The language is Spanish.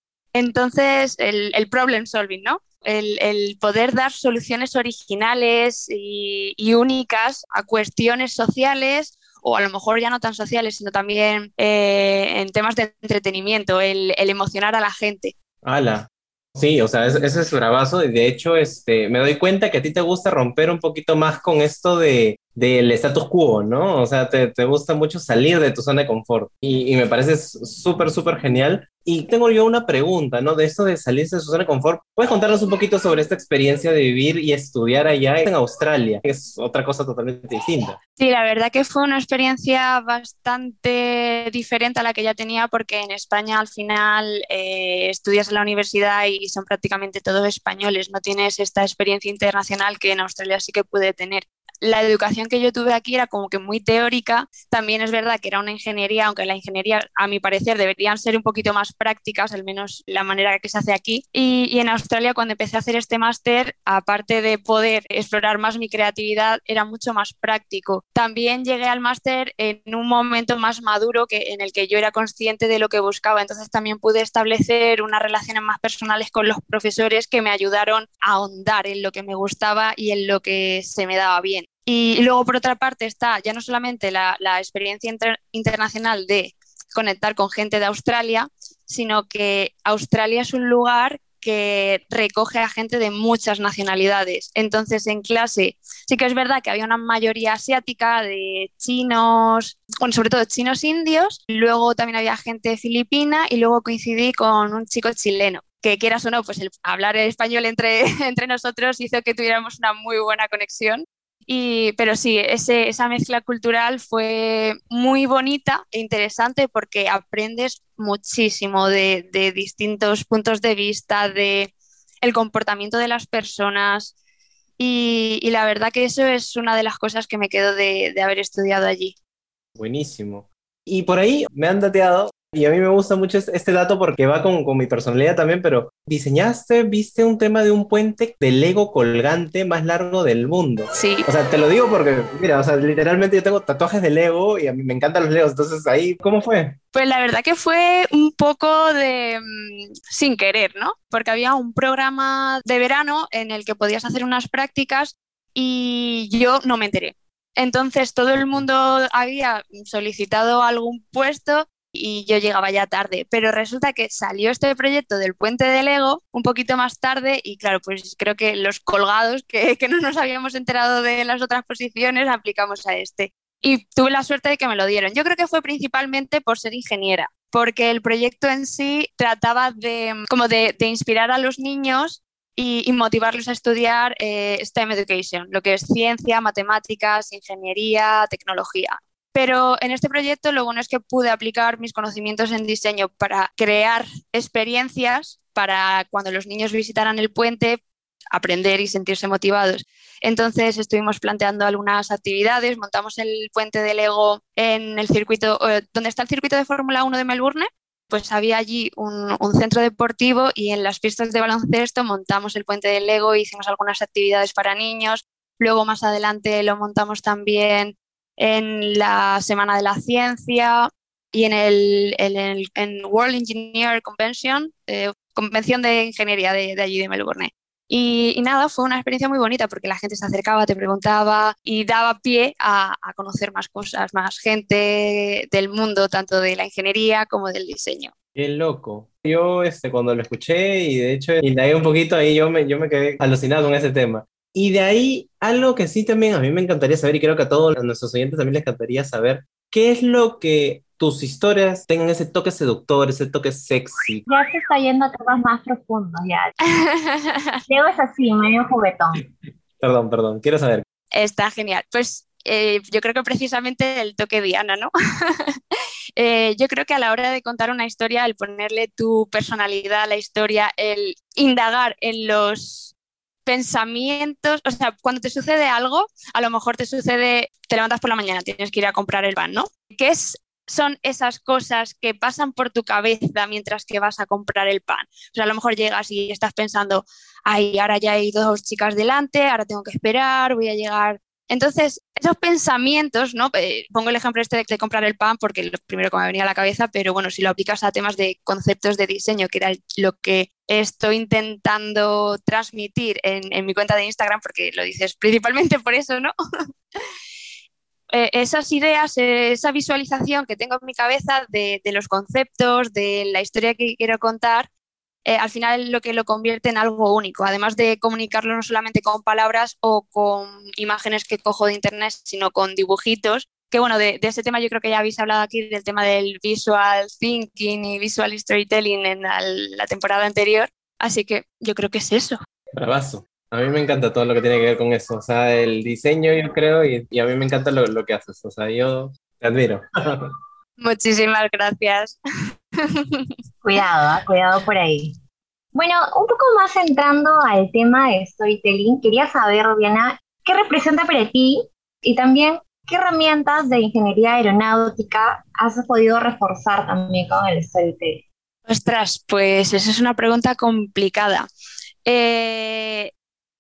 Entonces, el, el problem solving, ¿no? El, el poder dar soluciones originales y, y únicas a cuestiones sociales o a lo mejor ya no tan sociales, sino también eh, en temas de entretenimiento, el, el emocionar a la gente. Ala. Sí, o sea, es- ese es bravazo de hecho este, me doy cuenta que a ti te gusta romper un poquito más con esto de, del status quo, ¿no? O sea, te, te gusta mucho salir de tu zona de confort y, y me parece súper, súper genial. Y tengo yo una pregunta, ¿no? De esto de salirse de su zona de confort. ¿Puedes contarnos un poquito sobre esta experiencia de vivir y estudiar allá en Australia? Es otra cosa totalmente distinta. Sí, la verdad que fue una experiencia bastante diferente a la que ya tenía porque en España al final eh, estudias en la universidad y son prácticamente todos españoles, no tienes esta experiencia internacional que en Australia sí que pude tener. La educación que yo tuve aquí era como que muy teórica. También es verdad que era una ingeniería, aunque la ingeniería, a mi parecer, deberían ser un poquito más prácticas, al menos la manera que se hace aquí. Y, en Australia, cuando empecé a hacer este máster, aparte de poder explorar más mi creatividad, era mucho más práctico. También llegué al máster en un momento más maduro que, en el que yo era consciente de lo que buscaba. Entonces también pude establecer unas relaciones más personales con los profesores que me ayudaron a ahondar en lo que me gustaba y en lo que se me daba bien. Y luego, por otra parte, está ya no solamente la, la experiencia inter- internacional de conectar con gente de Australia, sino que Australia es un lugar que recoge a gente de muchas nacionalidades. Entonces, en clase sí que es verdad que había una mayoría asiática de chinos, bueno, sobre todo chinos indios, luego también había gente filipina y luego coincidí con un chico chileno que quieras o no, pues el hablar español entre, entre nosotros hizo que tuviéramos una muy buena conexión. Y, pero sí, esa mezcla cultural fue muy bonita e interesante porque aprendes muchísimo de, distintos puntos de vista, de el comportamiento de las personas. Y, y la verdad que eso es una de las cosas que me quedo de, de haber estudiado allí. Buenísimo. Y por ahí me han dateado, y a mí me gusta mucho es- este dato porque va con, con mi personalidad también, pero diseñaste, viste un tema de un puente de Lego colgante más largo del mundo. Sí, O sea, te lo digo porque, mira, o sea, literalmente yo tengo tatuajes de Lego y a mí me encantan los Legos, entonces ahí, ¿cómo fue? Pues la verdad que fue un poco de mm, sin querer, ¿no? Porque había un programa de verano en el que podías hacer unas prácticas y yo no me enteré. Entonces todo el mundo había solicitado algún puesto y yo llegaba ya tarde, pero resulta que salió este proyecto del puente de Lego un poquito más tarde y claro, pues creo que los colgados que, que no nos habíamos enterado de las otras posiciones aplicamos a este y tuve la suerte de que me lo dieron. Yo creo que fue principalmente por ser ingeniera, porque el proyecto en sí trataba de, como de, de inspirar a los niños y, y motivarlos a estudiar eh, STEM Education, lo que es ciencia, matemáticas, ingeniería, tecnología. Pero en este proyecto lo bueno es que pude aplicar mis conocimientos en diseño para crear experiencias para cuando los niños visitaran el puente aprender y sentirse motivados. Entonces estuvimos planteando algunas actividades, montamos el puente de Lego en el circuito, donde está el circuito de Fórmula 1 de Melbourne, pues había allí un, un, centro deportivo y en las pistas de baloncesto montamos el puente de Lego, hicimos algunas actividades para niños, luego más adelante lo montamos también en la Semana de la Ciencia y en el, en el en World Engineer Convention, eh, convención de ingeniería de, de allí de Melbourne. Y, y, nada, fue una experiencia muy bonita porque la gente se acercaba, te preguntaba y daba pie a, a, conocer más cosas, más gente del mundo, tanto de la ingeniería como del diseño. Qué loco. Yo este, cuando lo escuché y de hecho indagué un poquito ahí, yo me, yo me quedé alucinado con ese tema. Y de ahí, algo que sí también a mí me encantaría saber y creo que a todos nuestros oyentes también les encantaría saber, ¿qué es lo que tus historias tengan ese toque seductor, ese toque sexy? Ya se está yendo a temas más profundos, ya. Leo es así, medio juguetón. Perdón, perdón, quiero saber. Está genial. Pues eh, yo creo que precisamente el toque Diana, ¿no? eh, yo creo que a la hora de contar una historia, el ponerle tu personalidad a la historia, el indagar en los pensamientos, o sea, cuando te sucede algo, a lo mejor te sucede, te levantas por la mañana, tienes que ir a comprar el pan, ¿no? ¿Qué es, son esas cosas que pasan por tu cabeza mientras que vas a comprar el pan? O sea, a lo mejor llegas y estás pensando, ay, ahora ya hay dos chicas delante, ahora tengo que esperar, voy a llegar. Entonces, esos pensamientos, ¿no? Eh, pongo el ejemplo este de, comprar el pan porque lo primero que me venía a la cabeza, pero bueno, si lo aplicas a temas de conceptos de diseño, que era lo que estoy intentando transmitir en, mi cuenta de Instagram, porque lo dices principalmente por eso, ¿no? eh, esas ideas, esa visualización que tengo en mi cabeza de los conceptos, de la historia que quiero contar, eh, al final lo que lo convierte en algo único, además de comunicarlo no solamente con palabras o con imágenes que cojo de internet, sino con dibujitos. Que bueno, de, de ese tema yo creo que ya habéis hablado aquí del tema del visual thinking y visual storytelling en la, la temporada anterior, así que yo creo que es eso. Bravazo. A mí me encanta todo lo que tiene que ver con eso, o sea, el diseño yo creo y, y a mí me encanta lo, lo que haces, o sea, yo te admiro. Muchísimas gracias. Cuidado, ¿eh? cuidado por ahí. Bueno, un poco más entrando al tema de storytelling, quería saber, Diana, ¿qué representa para ti Y también, ¿qué herramientas de ingeniería aeronáutica has podido reforzar también con el storytelling? Ostras, pues esa es una pregunta complicada. Eh,